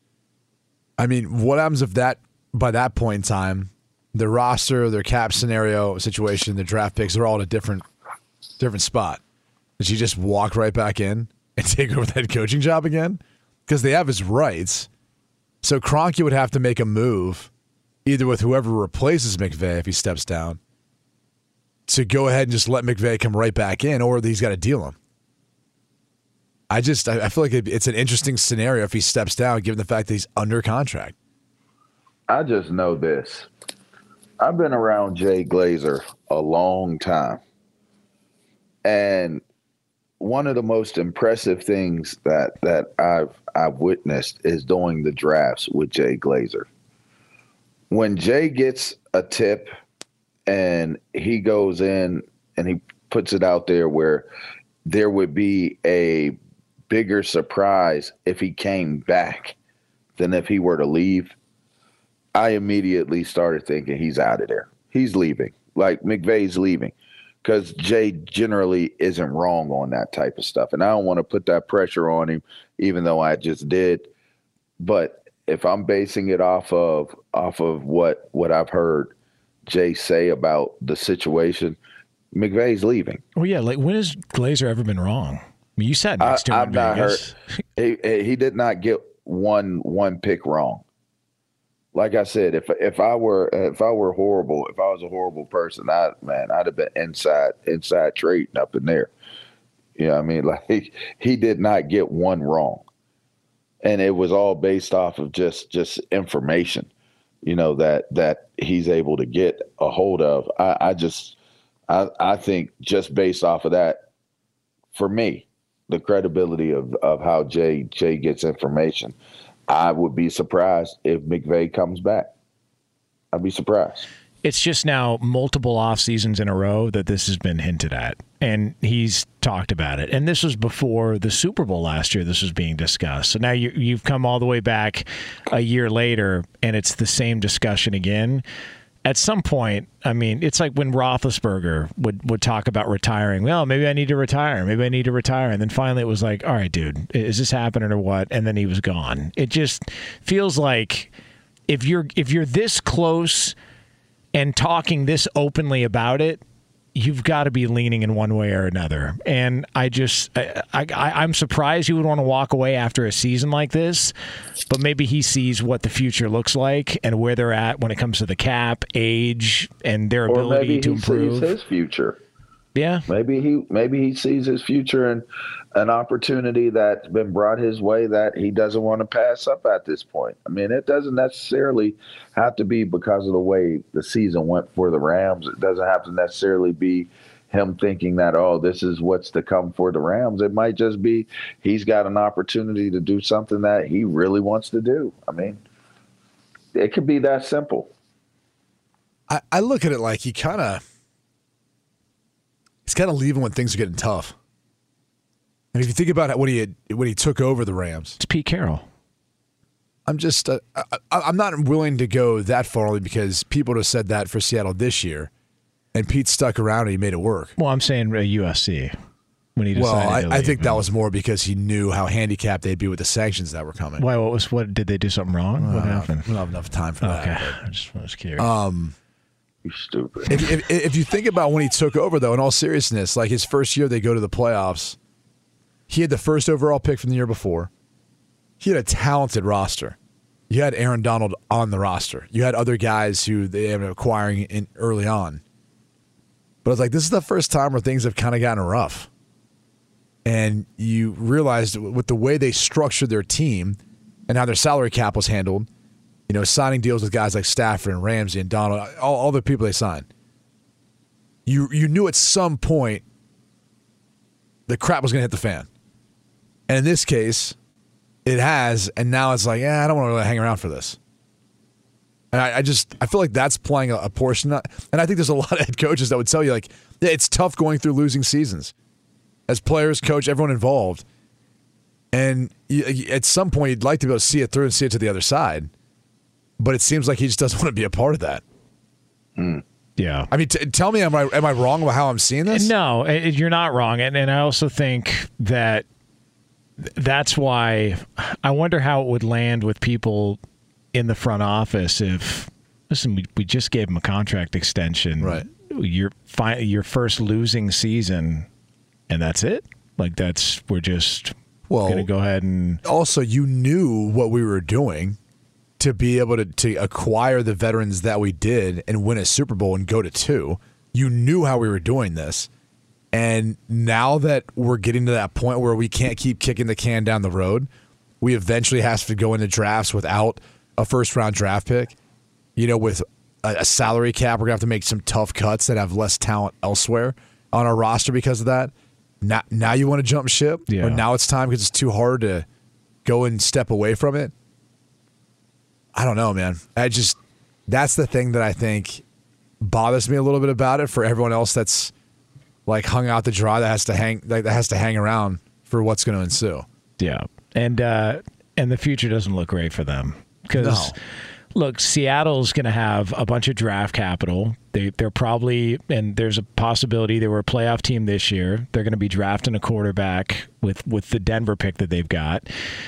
I mean, what happens if that by that point in time, the roster, their cap scenario situation, the draft picks, they're all at a different different spot. Does he just walk right back in and take over that coaching job again? Because they have his rights. So Kroenke would have to make a move, either with whoever replaces McVay if he steps down, to go ahead and just let McVay come right back in, or he's got to deal him. I just I feel like it's an interesting scenario if he steps down, given the fact that he's under contract. I just know this. I've been around Jay Glazer a long time. And one of the most impressive things that that I've I've witnessed is doing the drafts with Jay Glazer. When Jay gets a tip and he goes in and he puts it out there where there would be a bigger surprise if he came back than if he were to leave. I immediately started thinking he's out of there. He's leaving. Like McVay's leaving because Jay generally isn't wrong on that type of stuff. And I don't want to put that pressure on him, even though I just did. But if I'm basing it off of off of what what I've heard Jay say about the situation, McVay's leaving. Well, yeah. Like when has Glazer ever been wrong? I mean, you sat I, next to him I've not heard. Vegas. He he did not get one one pick wrong. Like I said, if if I were if I were horrible, if I was a horrible person, I man, I'd have been inside inside trading up in there. You know what I mean? Like he, he did not get one wrong. And it was all based off of just just information, you know, that that he's able to get a hold of. I, I just I I think just based off of that, for me, the credibility of, of how Jay Jay gets information. I would be surprised if McVay comes back. I'd be surprised. It's just now multiple off seasons in a row that this has been hinted at, and he's talked about it. And this was before the Super Bowl last year. This was being discussed. So now you, you've come all the way back a year later, and it's the same discussion again. At some point, I mean, it's like when Roethlisberger would, would talk about retiring. Well, maybe I need to retire. Maybe I need to retire. And then finally, it was like, all right, dude, is this happening or what? And then he was gone. It just feels like if you're if you're this close and talking this openly about it, you've got to be leaning in one way or another. And I just, I, I, I'm surprised you would want to walk away after a season like this, but maybe he sees what the future looks like and where they're at when it comes to the cap, age, and their Or ability maybe to he improve. sees his future. Yeah. Maybe he maybe he sees his future and an opportunity that's been brought his way that he doesn't want to pass up at this point. I mean, it doesn't necessarily have to be because of the way the season went for the Rams. It doesn't have to necessarily be him thinking that oh, this is what's to come for the Rams. It might just be he's got an opportunity to do something that he really wants to do. I mean, it could be that simple. I, I look at it like he kind of he's kind of leaving when things are getting tough. And if you think about it, when he had, when he took over the Rams, it's Pete Carroll. I'm just uh, I, I- I'm not willing to go that far only because people have said that for Seattle this year, and Pete stuck around and he made it work. Well, I'm saying uh, USC when he Well, decided. to I, I think that was more because he knew how handicapped they'd be with the sanctions that were coming. Why? What was? What did they do something wrong? what Uh, happened? We don't have enough time for Okay, that. I just was curious. Um, you stupid. If, if, if you think about when he took over, though, in all seriousness, like his first year, they go to the playoffs. He had the first overall pick from the year before. He had a talented roster. You had Aaron Donald on the roster. You had other guys who they ended acquiring in early on. But I was like, this is the first time where things have kind of gotten rough. And you realized with the way they structured their team and how their salary cap was handled, you know, signing deals with guys like Stafford and Ramsey and Donald, all, all the people they signed. You you knew at some point the crap was going to hit the fan. And in this case, it has, and now it's like, yeah, I don't want to really hang around for this. And I, I just I feel like that's playing a, a portion. Of, and I think there's a lot of head coaches that would tell you like yeah, it's tough going through losing seasons as players, coach, everyone involved. And you, at some point, you'd like to be able to see it through and see it to the other side. But it seems like he just doesn't want to be a part of that. Yeah. I mean, t- tell me, am I am I wrong about how I'm seeing this? No, eh, you're not wrong, and and I also think that th- that's why I wonder how it would land with people in the front office if listen, we, we just gave him a contract extension, right? Your fi- your first losing season, and that's it. Like that's we're just well going to go ahead and also you knew what we were doing to be able to, to acquire the veterans that we did and win a Super Bowl and go to two. You knew how we were doing this. And now that we're getting to that point where we can't keep kicking the can down the road, we eventually have to go into drafts without a first round draft pick. You know, with a, salary cap, we're going to have to make some tough cuts that have less talent elsewhere on our roster because of that. Now, now you want to jump ship? Yeah. Or now it's time because it's too hard to go and step away from it? I don't know, man. I just that's the thing that I think bothers me a little bit about it for everyone else that's like hung out the dry that has to hang that has to hang around for what's going to ensue. Yeah, and uh, and the future doesn't look great for them because No. look, Seattle's going to have a bunch of draft capital. They they're probably and there's a possibility they were a playoff team this year. They're going to be drafting a quarterback with with the Denver pick that they've got.